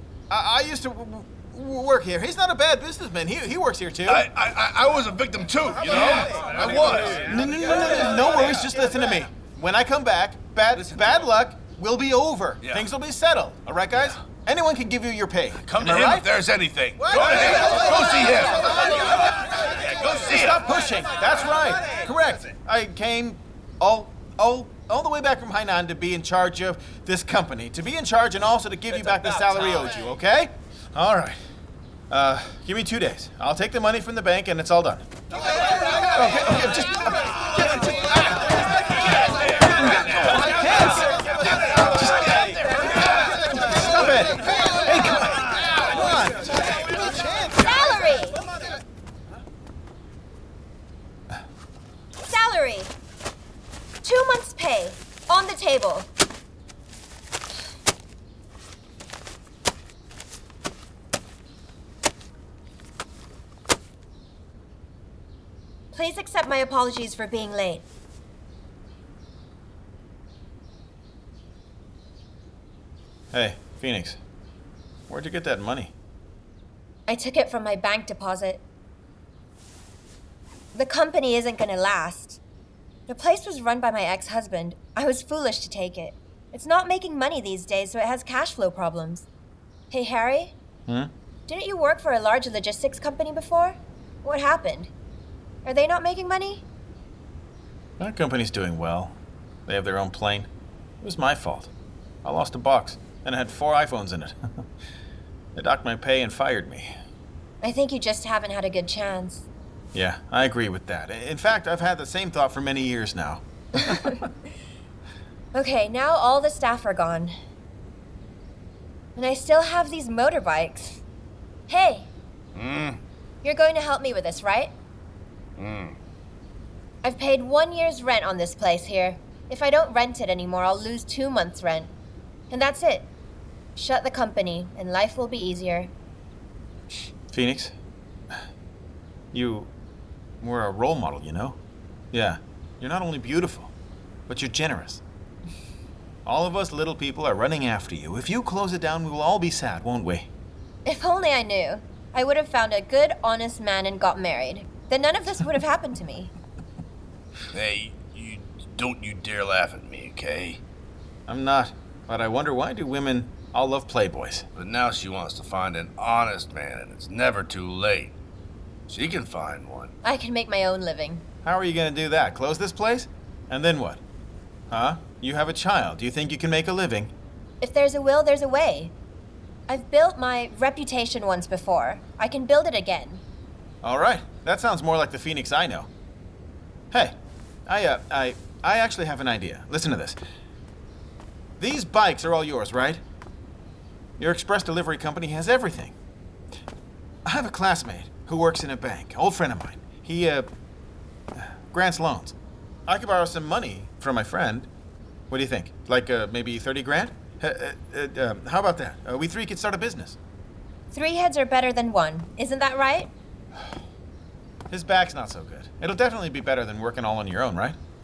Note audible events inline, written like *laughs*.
I, I used to w- w- work here. He's not a bad businessman. He, he works here too. I, I, I- I was a victim too, you know? I was. No, no, no, no, no, no worries. Just listen to me. When I come back, bad bad luck will be over. Yeah. Things will be settled. All right, guys? Anyone can give you your pay. Come Am to I him right? if there's anything. What? Go ahead. Go see him. Yeah, go see him. Stop pushing. That's right. Correct. I came all all all the way back from Hainan to be in charge of this company, to be in charge and also to give you back the salary owed you. Okay? All right. Uh, give me two days. I'll take the money from the bank and it's all done. Okay. Okay. Just. Stop it! Hey, come on! Come on! Salary! Salary! Two months' pay. On the table. Please accept my apologies for being late. Hey, Phoenix. Where'd you get that money? I took it from my bank deposit. The company isn't gonna last. The place was run by my ex husband. I was foolish to take it. It's not making money these days, so it has cash flow problems. Hey, Harry? Huh? Didn't you work for a large logistics company before? What happened? Are they not making money? That company's doing well. They have their own plane. It was my fault. I lost a box, and it had four iPhones in it. *laughs* they docked my pay and fired me. I think you just haven't had a good chance. Yeah, I agree with that. In fact, I've had the same thought for many years now. *laughs* Okay, now all the staff are gone. And I still have these motorbikes. Hey, You're going to help me with this, right? Hmm. I've paid one year's rent on this place here. If I don't rent it anymore, I'll lose two months' rent. And that's it. Shut the company, and life will be easier. Phoenix, you were a role model, you know? Yeah. You're not only beautiful, but you're generous. All of us little people are running after you. If you close it down, we will all be sad, won't we? If only I knew. I would have found a good, honest man and got married. Then none of this would have happened to me. *laughs* Hey, you don't you dare laugh at me, okay? I'm not. But I wonder why do women all love playboys? But now she wants to find an honest man, and it's never too late. She can find one. I can make my own living. How are you gonna do that? Close this place? And then what? Huh? You have a child. Do you think you can make a living? If there's a will, there's a way. I've built my reputation once before. I can build it again. All right. That sounds more like the Phoenix I know. Hey, I uh, I I actually have an idea. Listen to this. These bikes are all yours, right? Your express delivery company has everything. I have a classmate who works in a bank, old friend of mine. He uh grants loans. I could borrow some money from my friend. What do you think? Like uh, maybe 30 grand? Uh, uh, uh, um, how about that? Uh, we three could start a business. Three heads are better than one. Isn't that right? *sighs* His back's not so good. It'll definitely be better than working all on your own, right?